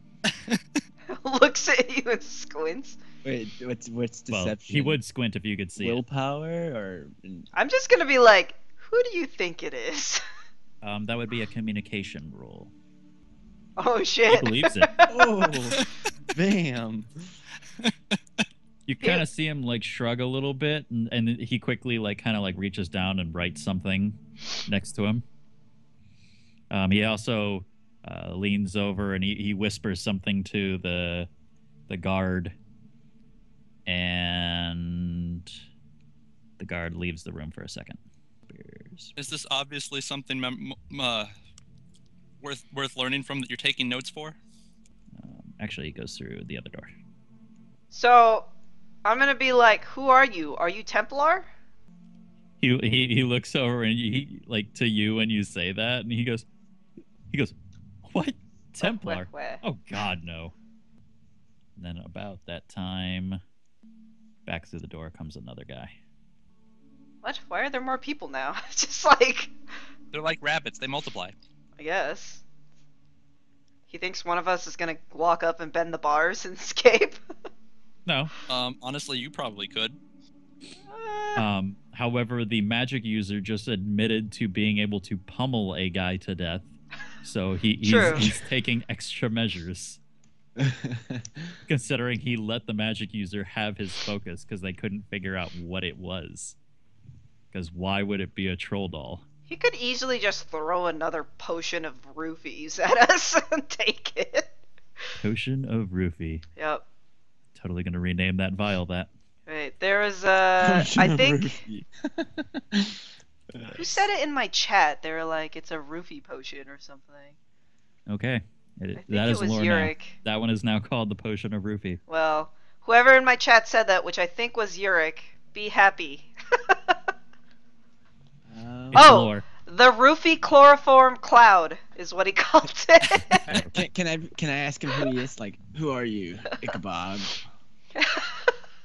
Looks at you and squints. Wait, what's what's deception? Well, he would squint if you could see it. willpower or I'm just gonna be like, who do you think it is? Um, that would be a communication roll. Oh shit! He shit. believes it. oh, bam. You kind of see him like shrug a little bit, and, and he quickly like kind of like reaches down and writes something next to him. Um, he also uh, leans over and he, he whispers something to the the guard, and the guard leaves the room for a second. Beers. Is this obviously something mem- uh, worth worth learning from that you're taking notes for? Um, actually, he goes through the other door. So, I'm gonna be like, who are you? Are you Templar? He, he he looks over and he like to you and you say that, and he goes, he goes, what Templar? Wah, wah, wah. Oh God, no. And then about that time, back through the door comes another guy. What? Why are there more people now? Just like, They're like rabbits. They multiply. I guess. He thinks one of us is gonna walk up and bend the bars and escape. No. Um, honestly, you probably could. Um, however, the magic user just admitted to being able to pummel a guy to death, so he, he's, he's taking extra measures. Considering he let the magic user have his focus because they couldn't figure out what it was. Because why would it be a troll doll? he could easily just throw another potion of roofies at us and take it. Potion of Roofie. Yep. Totally gonna rename that vial that. Wait, there was a. I think who said it in my chat? They were like, it's a roofie potion or something. Okay. It, I think that it is was lore now. Yurik. That one is now called the Potion of Roofie. Well, whoever in my chat said that, which I think was Yurik, be happy. Um, Oh! lore. The roofie chloroform cloud is what he called it. can, can I can I ask him who he is? Like, who are you, Ichabod?